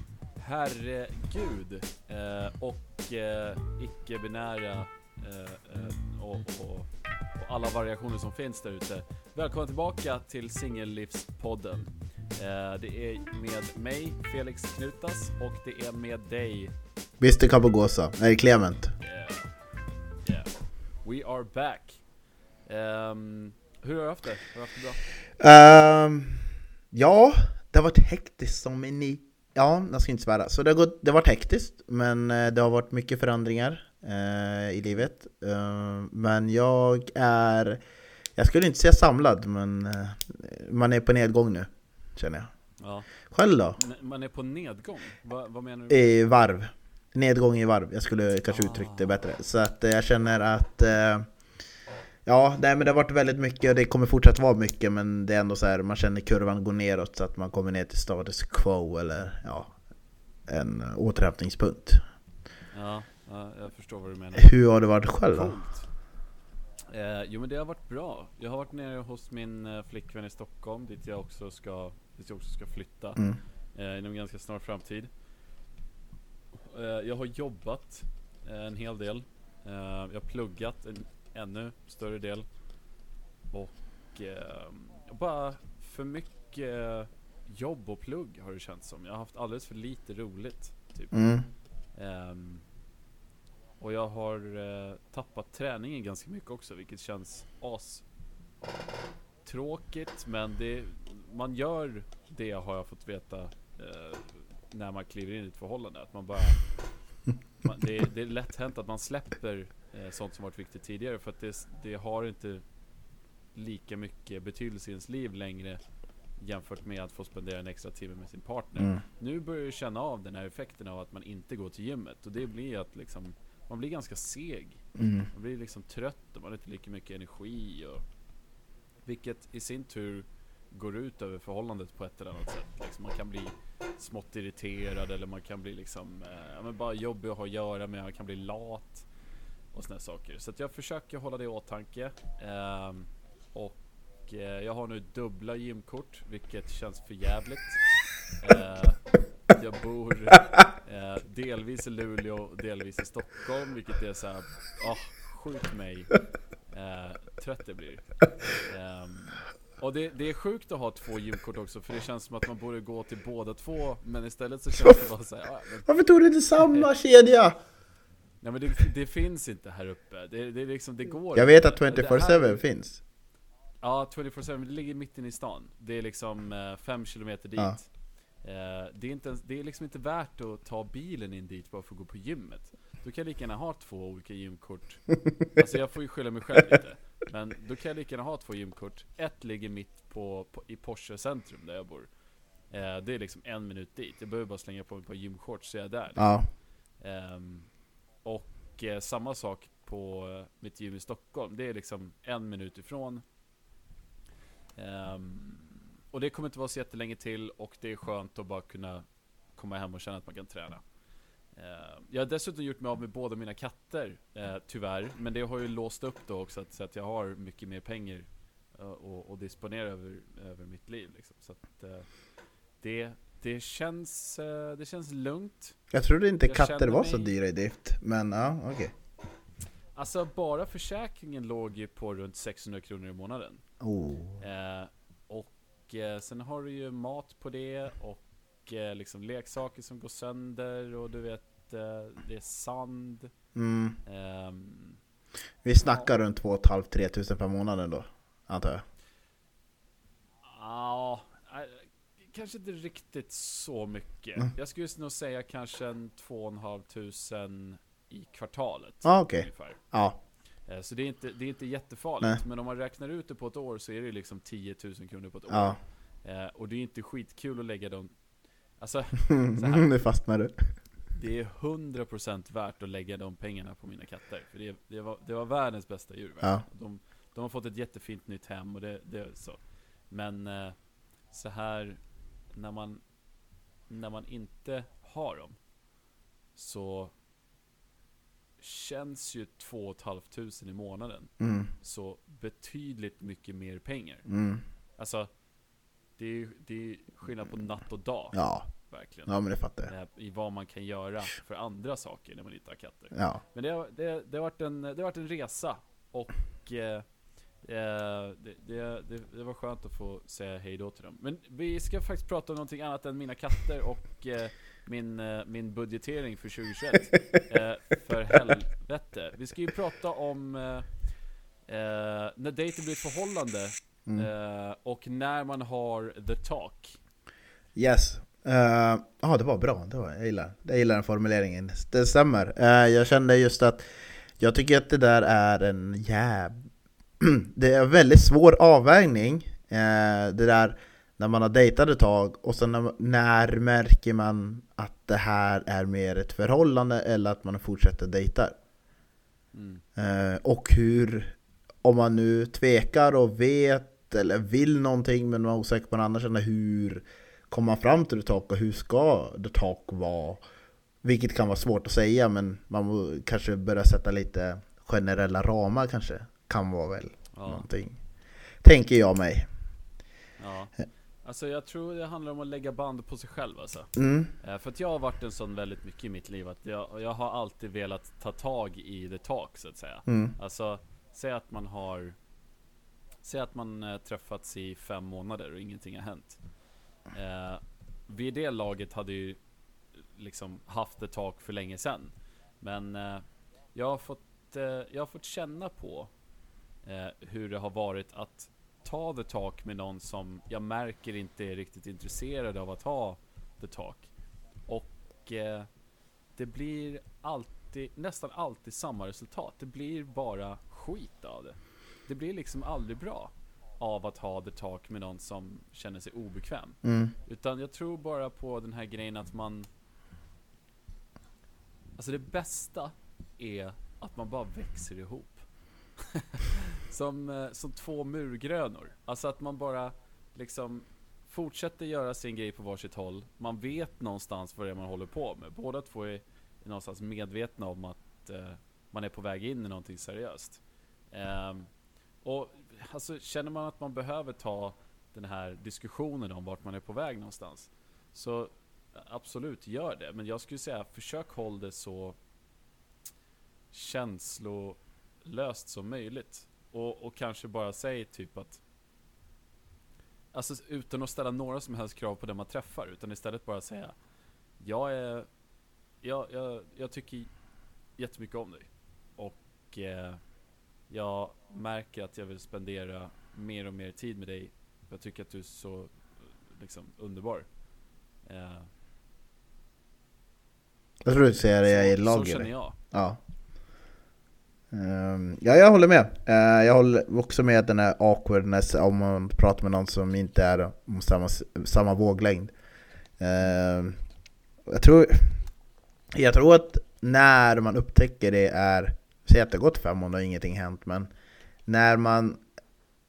herregud eh, och eh, icke-binära eh, eh, och, och, och alla variationer som finns där ute. Välkomna tillbaka till Singellivspodden. Eh, det är med mig, Felix Knutas, och det är med dig, Mr Capogosa, nej Clement. Yeah. Yeah. We are back. Ehm, hur har du haft det? Har du haft det bra? Ehm, ja, det har varit hektiskt som en i... Ja, jag ska inte svära. Så det har, gått, det har varit hektiskt, men eh, det har varit mycket förändringar eh, i livet. Ehm, men jag är... Jag skulle inte säga samlad, men eh, man är på nedgång nu, känner jag. Ja. Själv då? Man är på nedgång? Va, vad menar du? I varv. Nedgång i varv, jag skulle kanske uttryckt det bättre. Så att eh, jag känner att... Ja, nej, men det har varit väldigt mycket och det kommer fortsätta vara mycket men det är ändå så här, man känner kurvan går neråt så att man kommer ner till status quo eller ja, en återhämtningspunkt. Ja, ja, jag förstår vad du menar. Hur har det varit själv då? Eh, jo men det har varit bra. Jag har varit nere hos min eh, flickvän i Stockholm dit jag också ska, dit jag också ska flytta Mm. eh, inom ganska snar framtid. Eh, jag har jobbat eh, en hel del. Eh, jag har pluggat en ännu större del. Och eh, bara för mycket jobb och plugg har det känts som. Jag har haft alldeles för lite roligt. Typ. Mm. Ehm, och jag har eh, tappat träningen ganska mycket också, vilket känns as tråkigt men det, man gör det har jag fått veta eh, när man kliver in i ett förhållande. Att man bara, man, det, det är lätt hänt att man släpper sånt som varit viktigt tidigare för att det, det har inte lika mycket betydelse i ens liv längre jämfört med att få spendera en extra timme med sin partner. Mm. Nu börjar jag känna av den här effekten av att man inte går till gymmet och det blir att liksom man blir ganska seg. Mm. Man blir liksom trött och man har inte lika mycket energi och vilket i sin tur går ut över förhållandet på ett eller annat sätt. Liksom man kan bli smått irriterad eller man kan bli liksom eh, bara jobbig att ha att göra med. Man kan bli lat och såna saker. Så att jag försöker hålla det i åtanke. Ehm, och eh, jag har nu dubbla gymkort vilket känns för jävligt. Eh, jag bor eh, delvis i Luleå och delvis i Stockholm vilket är såhär, ah, skjut mig. Eh, trött jag blir. Ehm, och det, det är sjukt att ha två gymkort också för det känns som att man borde gå till båda två men istället så känns det bara såhär, ah, men, Varför tog du inte samma kedja? Nej men det, det finns inte här uppe. Det, det är liksom, det går Jag vet att inte. Här- 24-7 finns. Ja, 24-7, men det ligger mitt inne i stan. Det är liksom 5 kilometer dit. Ja. Eh, det, är inte ens, det är liksom inte värt att ta bilen in dit bara för att gå på gymmet. Då kan jag lika gärna ha två olika gymkort. Alltså jag får ju skylla mig själv lite. Men då kan jag lika gärna ha två gymkort. Ett ligger mitt på, på, i Porsche centrum där jag bor. Eh, det är liksom en minut dit. Jag behöver bara slänga på mig ett par gymshorts så är jag där. Ja. Ehm, och eh, samma sak på eh, mitt gym i Stockholm. Det är liksom en minut ifrån. Um, och det kommer inte vara så jättelänge till och det är skönt att bara kunna komma hem och känna att man kan träna. Uh, jag har dessutom gjort mig av med båda mina katter, uh, tyvärr. Men det har ju låst upp då också, att, så att jag har mycket mer pengar uh, att och disponera över, över mitt liv. Liksom. Så att, eh, det, det, känns, eh, det känns lugnt. Jag trodde inte Jag katter var så mig- dyra i drift, men ja, okej. Alltså bara försäkringen låg ju på runt 600 kronor i månaden. Oh. Eh, och eh, sen har du ju mat på det och eh, liksom leksaker som går sönder och du vet, eh, det är sand. Mm. Ehm, Vi snackar runt 2 500-3 tusen per månad då, antar jag. Ja, eh, kanske inte riktigt så mycket. Mm. Jag skulle nog säga kanske en 2 tusen i kvartalet. Ja, okej. Ungefär. Ja. Eh, Så det är inte, det är inte jättefarligt. Men om man räknar ut det på ett år så är det liksom 10 000 kronor på ett år. Ja. Eh, och det är inte skitkul att lägga dem Alltså, så här, nu fastnar du. det är 100% värt att lägga de pengarna på mina katter För det, det, var, det var världens bästa djur Ja. de, de har fått ett jättefint nytt hem och det, det är så Men eh, så här när man När man inte har dem Så Känns ju 2 500 i månaden Mm. så betydligt mycket mer pengar Mm. Alltså Det är, det är skillnad på natt och dag Ja. verkligen. Ja men det fattar jag. I vad man kan göra för andra saker när man inte har katter. Ja. Men det, har- det, det, har varit en, det har varit en resa och eh, det, det, det, det var skönt att få säga hej då till dem. Men vi ska faktiskt prata om någonting annat än mina katter och eh, min, eh, min budgetering för 2021. eh, för helvete. Vi ska ju prata om eh, eh, när dejten blir ett förhållande Mm. eh, och när man har the talk. Yes. Ja, det var bra. Det var, jag, gillar, jag gillar den formuleringen. Det stämmer. Eh, jag kände just att jag tycker att det där är en jäv... det är en väldigt svår avvägning. Eh, det där när man har dejtat ett tag och sen när, när märker man att det här är mer ett förhållande eller att man fortsätter dejta. Mm. Eh, och hur, om man nu tvekar och vet eller vill någonting men man är osäker på den andra sidan, hur kommer man fram till the talk och hur ska the talk vara? Vilket kan vara svårt att säga men man kanske börja sätta lite generella ramar kanske. Kan vara väl Ja. någonting. Tänker jag mig. Ja. Alltså jag tror det handlar om att lägga band på sig själv alltså. Mm. Eh, För att jag har varit en sån väldigt mycket i mitt liv att jag, jag har alltid velat ta tag i the talk så att säga. Mm. Alltså, säg att man har Säg att man eh, träffats i fem månader och ingenting har hänt. Eh, vid det laget hade ju liksom haft ett tak för länge sedan. Men eh, jag, har fått, eh, jag har fått känna på eh, hur det har varit att ta the talk med någon som jag märker inte är riktigt intresserad av att ha the talk. Och eh, det blir alltid, nästan alltid samma resultat. Det blir bara skit av det. Det blir liksom aldrig bra av att ha the talk med någon som känner sig obekväm. Mm. Utan jag tror bara på den här grejen att man Alltså det bästa är att man bara växer ihop. som, eh, som två murgrönor. Alltså att man bara liksom fortsätter göra sin grej på varsitt håll. Man vet någonstans vad det är man håller på med. Båda två är någonstans medvetna om att eh, man är på väg in i någonting seriöst. Eh, och alltså känner man att man behöver ta den här diskussionen om vart man är på väg någonstans. Så absolut, gör det. Men jag skulle säga, försök håll det så känslolöst som möjligt. Och, och kanske bara säg typ att Alltså utan att ställa några som helst krav på den man träffar, utan istället bara säga Jag är Jag, jag, jag tycker jättemycket om dig. Och eh, jag märker att jag vill spendera mer och mer tid med dig. Jag tycker att du är så liksom underbar. Eh, Jag tror du säger det jag är i så, känner jag. Ja. Ehm, ja, jag håller med. Eh, jag håller också med den här awkwardness om man pratar med någon som inte är om samma, samma våglängd. Ehm, jag, tror, jag tror att när man upptäcker det är, säg att det har gått fem månader och ingenting hänt, men när man